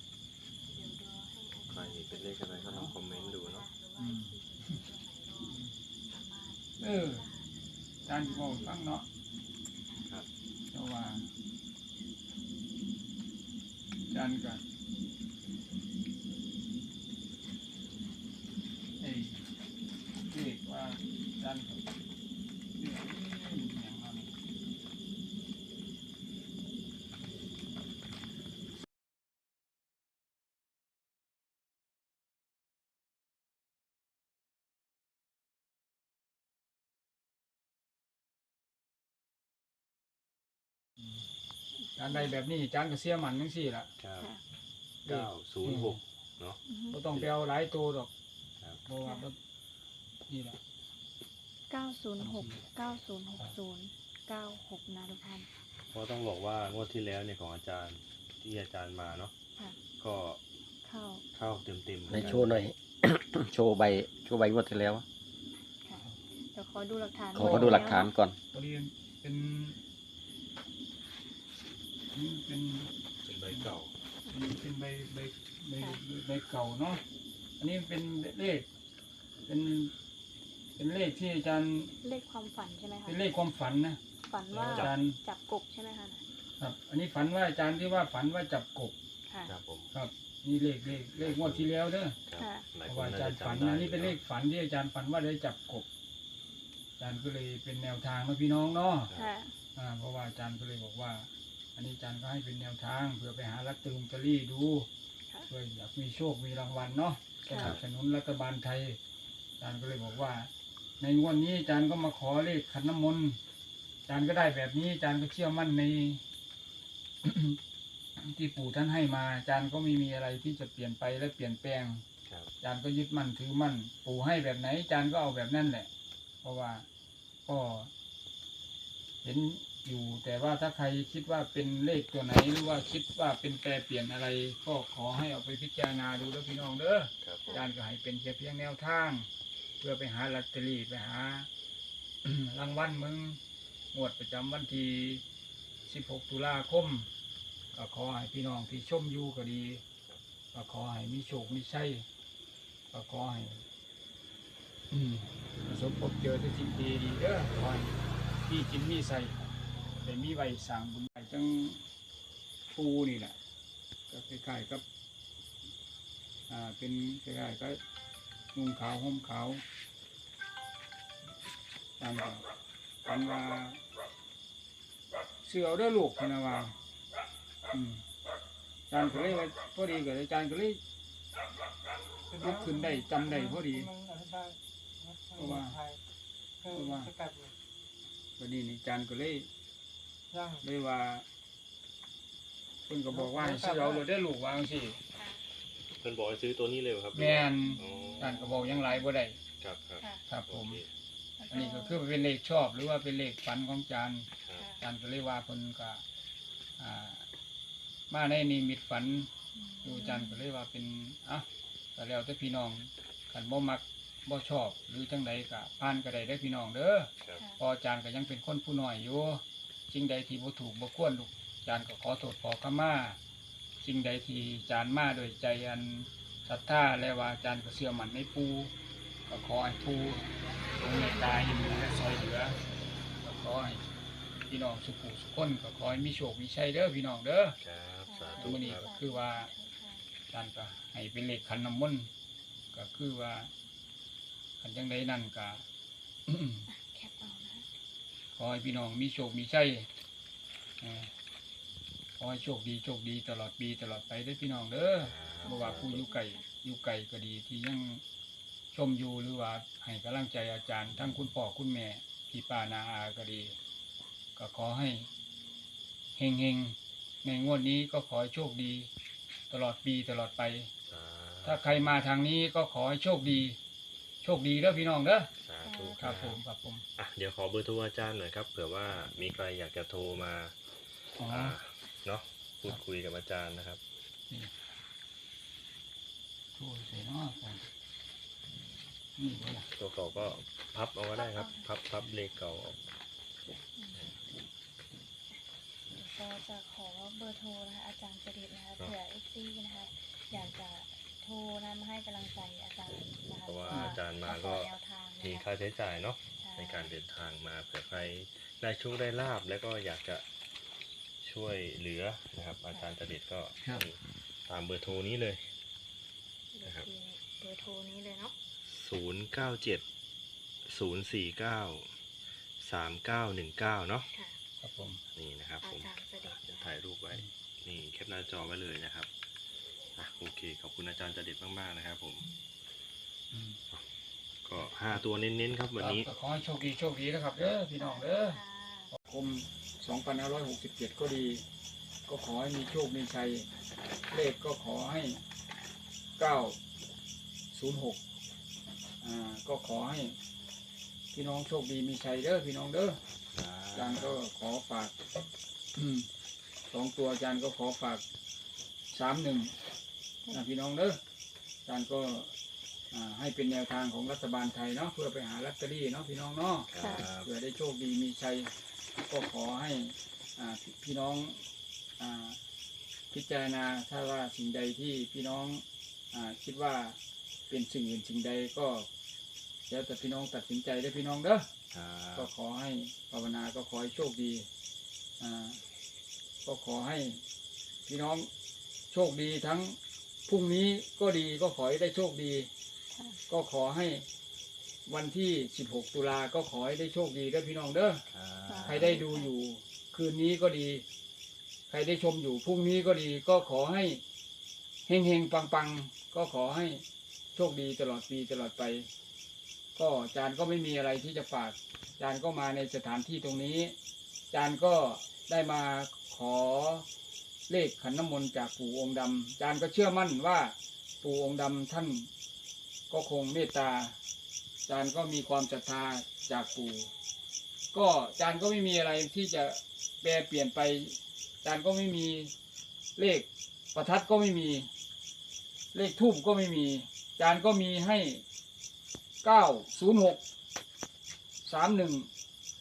ใครมีเป็นเลขอะไรก็ลองคอมเมนต์ดูเนาะอืมเออจานที่บอกฟังเนาะครับ ว่างจันก่อนเอ้ยเรียกว่าจันก่อนยกอย่างนั้น จานใดแบบนี้จานก็เสียมันจังซี่ล่ะครับค่ะเก้าศูนย์หกเนาะบ่ต้องไปเอาหลายตัวดอกครับเพราะว่าบ่นี่ล่ะเก้าศูนย์หกเก้าศูนย์หกศูนย์เก้าหกนะทุกท่าน เพราะต้องบอกว่างวดที่แล้วเนี่ยของอาจารย์ที่อาจารย์มาเนาะค่ะ ก็เข้าเข้าเต็มเต็มๆในโชว์หน่อย โชว์ใบโชว์ใบงวดที่แล้ว ค่ะเดี๋ยวขอดูหลักฐานขอเขาดูหลักฐานก่อน พอดีเป็น นี่เป็นเป็นใบเก่าเป็นเป็นใบใบใบใบเก่าเนาะอันนี้เป็นเลข เป็น เป็นเลขที่อาจารย์เลขความฝันใช่ไหมคะเป็นเลขความฝันนะฝันว่าอาจารย์จับกบใช่ไหมคะครับ อันนี้ฝันว่าอาจารย์ที่ว่าฝันว่าจับกบค่ะครับผมครับนี่เลขเลขเลขงวดที่แล้วเด้อครับค่ะหลายเพราะคว่านอาจาน่ารย์จะฝันจำได้นะนี่เป็นเลขฝันที่อาจารย์ฝันว่าได้จับกบอาจารย์ก็เลยเป็นแนวทางนะพี่น้องเนาะค่ะอ่าเพราะว่าอาจารย์ก็เลยบอกว่า อันนี้อาจารย์ก็ให้เป็นแนวทางเพื่อไปหารัตเตอร์ตอรี่ดูค่ะเพื่ออยากมีโชคมีรางวัลเนาะสค่ะนับสนุนรัฐบาลไทยอาจารย์ก็เลยบอกว่า ในงวดนี้อาจารย์ก็มาขอเลขขันน้ำมนต์อาจารย์ก็ได้แบบนี้อาจารย์ก็เชื่อมั่นใน ที่ปู่ท่านให้มาอาจารย์ก็ไม่มีอะไรที่จะเปลี่ยนไปและเปลี่ยนแปลงครับจานก็ยึดมั่นถือมั่น ปู่ให้แบบไหนจานก็เอาแบบนั้นแหละ เพราะว่าก็เห็น อยู่ แต่ว่าถ้าใครคิดว่าเป็นเลขตัวไหนหรือว่าคิดว่าเป็นแปรเปลี่ยนอะไร ก็ขอให้เอาไปพิจารณาดูแล้วพี่น้องเด้อครับผมจานก็ให้เป็นแค่เพียงแนวทาง เพื่อไปหาลอตเตอรี่ไปหา รางวัลมึงงวดประจำวันที่ 16 ตุลาคม ก็ขอให้พี่น้องที่ชมอยู่ก็ดี ก็ขอให้มีโชคมีชัยก็ขอให้อืมประสบพบเจอแต่สิ่งดีดีๆเด้อขอให้พี่กินมีใส่ แต่มีใบสร้างบุญใบจังปูนี่แหละก็คล้ายๆกับอ่าเป็นคล้ายๆก็นุ่งขาวห่มขาวตามกันกันว่าเสือเอาเด้อลูกพะนะว่าอืมอาจารย์ก็เลยว่าพอดีกับอาจารย์ก็เลยลุกขึ้นได้จำได้พอดีเพราะว่าเพราะว่าพอดีนี่อาจารย์ก็เลย เลยว่าเพิ่นก็บอกว่าให้เสือเอาเลยได้อลูกวาจังสิเพิ่นบอกให้ซื้อตัวนี้เลยเหรอครับแม่นอ๋ออาจารย์ก็บอกยังไรบ่ได้ครับครับค่ะครับผม โอเคอันนี้ก็คือเป็นเลขชอบหรือว่าเป็นเลขฝันของอาจารย์ครับอาจารย์ก็เลยว่าเพิ่นก็อ่ามาในนิมิตฝัน ดูอาจารย์ก็เลยว่าเป็นอะแต่แล้วแต่พี่น้องขันบ่มักบ่ชอบ หรือจังใดก็ผ่านก็ได้ได้อพี่น้องเด้อครับเพออาจารย์ก็ยังเป็นคนผู้น้อยอยู่ สิ่งใดที่บ่ถูกบ่ควรลูกอาจารย์ก็ขอโทษขอขมาสิ่งใดที่อาจารย์มาโดวยใจอันศรัทธาและว่าอาจารย์ก็เชื่อมั่นในปูก็ขอให้ปูทรงเมตตาเห็นและซอยเหลือก็ขอให้พี่น้องสุขุสุขคนก็ขอให้มีโชคมีชัยเด้อพี่น้องเด้อครับสาธุมื้อนี้คก็รับคือว่าอาจารย์ก็ให้เป็นเลขขันน้ำมนต์ก็คือว่าขันจังใดนั่นก็ แคปเอานะ ข อให้พี่น้องมีโชค มีชัยเอ่อขอให้โชคดีโชคดีตลอดปีตลอดไปเด้อพี่น้องเด้อบ่ว่าผู้อยู่ไกลอยู่ไกลก็ดีที่ยังชมอยู่หรือว่าให้กำลังใจอาจารย์ ทั้งคุณพ่อคุณแม่พี่ป้านาอาก็ดี ก็ขอให้เฮงเฮงๆในงวดนี้ก็ขอให้โชคดี ตลอดปีตลอดไปสาถ้าใครมาทางนี้ก็ขอให้โชคดี โชคดีเด้อพี่น้องเด้อสา ธุครับผมครับผมอะเดี๋ยวขอเบอร์โทรอาจารย์หน่อยครับเผื่อว่ามีใครอยากจะโทรมาอ๋ออ่าเนาะพูดคุยกับอาจารย์นะครับ นี่โทษใส่เนาะกันนี่เวลาตัวเก่าก็พับเอาก็ได้ครับ พับพับเลขเก่าออกก็จะขอเบอร์โทรนะคะอาจารย์จริตนะคะเผื่อเอฟซีนะคะอยากจะโทรนะมาให้กำลังใจอาจารย์นะคะเพราะว่าอาจารย์มาขก็อแนวทางนะคะ มีค่าใช้จ่ายเนาะช่ในการเดินทางมาเผื่อใครได้โชคได้ลาบแล้วก็อยากจะช่วยเหลือนะครับ อาจารย์จริตก็ตามเบอร์โทรนี้เลย นะครับ เบอร์โทรนี้เลยเนาะศูนย์เก้าเจ็ดศูนย์สี่เก้าสามเก้าหนึ่งเก้าเนาะค่ะ ครับผม นี่นะครับอาผมจารย์จริตจะถ่ายรูปไว้ นี่แคปหน้าจอไว้เลยนะครับอะโอเค ขอบคุณอาจารย์จริตมากๆนะครับผม อืม ก็ห้าตัวเน้นๆครับวันนี้ ขอให้โชคดีโชคดีนะครับเด้อพี่น้องเด้อค่ะคม 2567 ก็ดี ก็ขอให้มีโชคมีชัย เลขก็ขอให้ 906 อ่า ก็ขอให้ พี่น้องโชคดีมีชัยเด้อพี่น้องเด้ออาจารย์ก็ขอฝากสองตัวอาจารย์ก็ขอฝากสามหนึ่งนะพี่น้องเด้ออาจารย์ก็ อ่าให้เป็นแนวทางของรัฐบาลไทยเนาะเพื่อไปหาลอตเตอรี่เนาะพี่น้องเนาะครับเผื่อได้โชคดีมีชัยก็ขอให้อ่าพี่พี่น้องอาพิจารณาถ้าว่าสิ่งใดที่พี่น้องอาคิดว่าเป็นสิ่งอื่นสิ่งใดก็แล้วแต่พี่น้องตัดสินใจได้อพี่น้องเด้อก็ขอให้ภาวนาก็ขอให้โชคดีอ่าก็ขอให้พี่น้องโชคดีทั้งพรุ่งนี้ก็ดีก็ขอให้ได้โชคดีค่ะ ก็ขอให้วันที่ 16 ตุลาก็ขอให้ได้โชคดีเด้อพี่น้องเด้อใครได้ดูอยู่ คืนนี้ก็ดี ใครได้ชมอยู่พรุ่งนี้ก็ดี ก็ขอให้เฮงเฮงปังปังๆก็ขอให้โชคดีตลอดปีตลอดไป ก็อาจารย์ก็ไม่มีอะไรที่จะฝากอาจารย์ก็มาในสถานที่ตรงนี้อาจารย์ก็ได้มาขอเลขขันน้ำมนต์จากปู่องค์ดำอาจารย์ก็เชื่อมั่นว่าปู่องค์ดำท่าน ก็คงเมตตาอาจารย์ก็มีความศรัทธาจากปู่ก็อาจารย์ก็ไม่มีอะไรที่จะแปลเปลี่ยนไปอาจารย์ก็ไม่มีเลขประทัดก็ไม่มี เลขทูบก็ไม่มีอาจารย์ก็มีให้เก้าศูนย์หกสามหนึ่ง